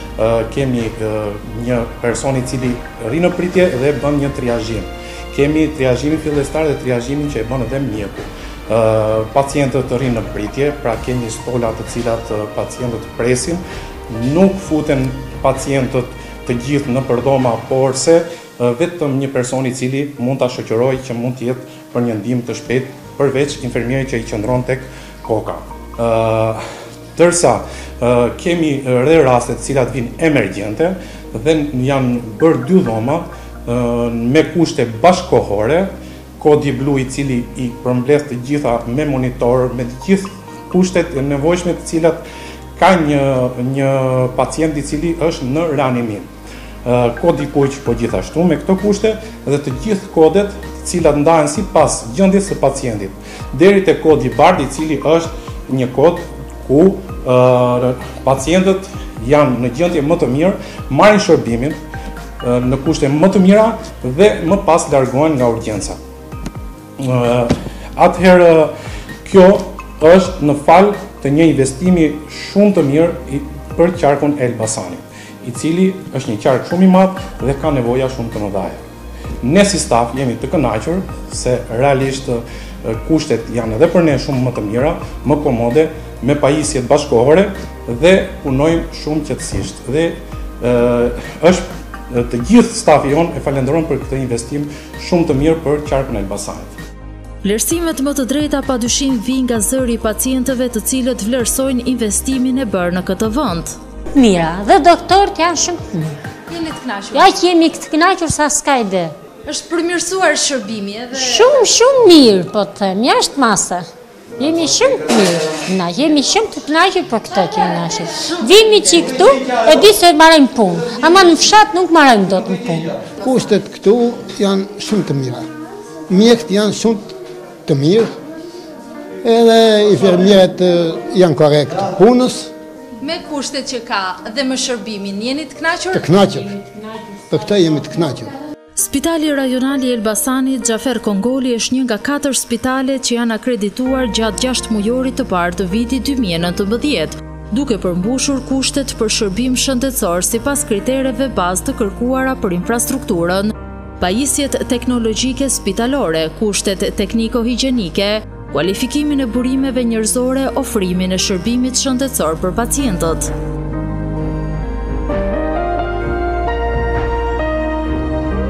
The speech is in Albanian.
kemi një person i cili rri në pritje dhe bën një triazhim. Kemi triazhimin fillestar dhe triazhimin që e bën edhe mjeku. Ë pacientët rrinë në pritje, pra kemi stola të cilat pacientët presin, nuk futen pacientët të gjithë nëpër dhoma, porse vetëm një person i cili mund ta shoqërojë që mund të jetë për një ndihmë të shpejtë përveç infermierit që i qëndron tek koka. Ë Ndërsa kemi dhe raste të cilat vijnë emergjente dhe janë bërë dy dhoma me kushte bashkëkohore, kodi blu i cili i përmbledh të gjitha me monitor, me të gjithë kushtet e nevojshme të cilat ka një një pacient i cili është në reanimim. kodi i kuq po gjithashtu me këto kushte dhe të gjithë kodet të cilat ndahen sipas gjendjes së pacientit. Deri te kodi i bardhë i cili është një kod ku uh, pacientët janë në gjendje më të mirë, marrin shërbimin uh, në kushte më të mira dhe më pas largohen nga urgjenca. Uh, Atëherë, kjo është në falë të një investimi shumë të mirë për qarkun e Elbasanit. i cili është një qark shumë i madh dhe ka nevoja shumë të mëdha. Ne si staf jemi të kënaqur se realisht kushtet janë edhe për ne shumë më të mira, më komode, me pajisjet bashkëkohore dhe punojmë shumë qetësisht. Dhe është të gjithë stafi jonë e falënderon për këtë investim shumë të mirë për qarkun e Elbasanit. Vlerësimet më të drejta pa dyshim vijnë nga zëri i pacientëve të cilët vlerësojnë investimin e bërë në këtë vend. Mira, dhe doktorët janë shumë të mirë. Jemi të kënaqur. Ja që jemi të kënaqur sa s'ka ide. Është përmirësuar shërbimi edhe Shumë shumë mirë, po të them, jashtë mase. Jemi shumë të mirë. Na jemi shumë të kënaqur për këtë që na shih. Vimë këtu e di se marrim punë. Ama në fshat nuk marrim dot në punë. Kushtet këtu janë shumë të mira. Mjekët janë shumë të mirë. Edhe infermierët janë korrekt punës. Me kushtet që ka dhe me shërbimin, jeni të kënaqur? Të kënaqur. Për këtë jemi të kënaqur. Spitali Rajonal i Elbasanit, Xhafer Kongoli është një nga katër spitalet që janë akredituar gjatë gjashtë mujorit të parë të vitit dy mijë e nëntëmbëdhjetë, duke përmbushur kushtet për shërbim shëndetësor sipas kritereve bazë të kërkuara për infrastrukturën, pajisjet teknologjike spitalore, kushtet tekniko-higjienike, kualifikimin e burimeve njerëzore, ofrimin e shërbimit shëndetësor për pacientët.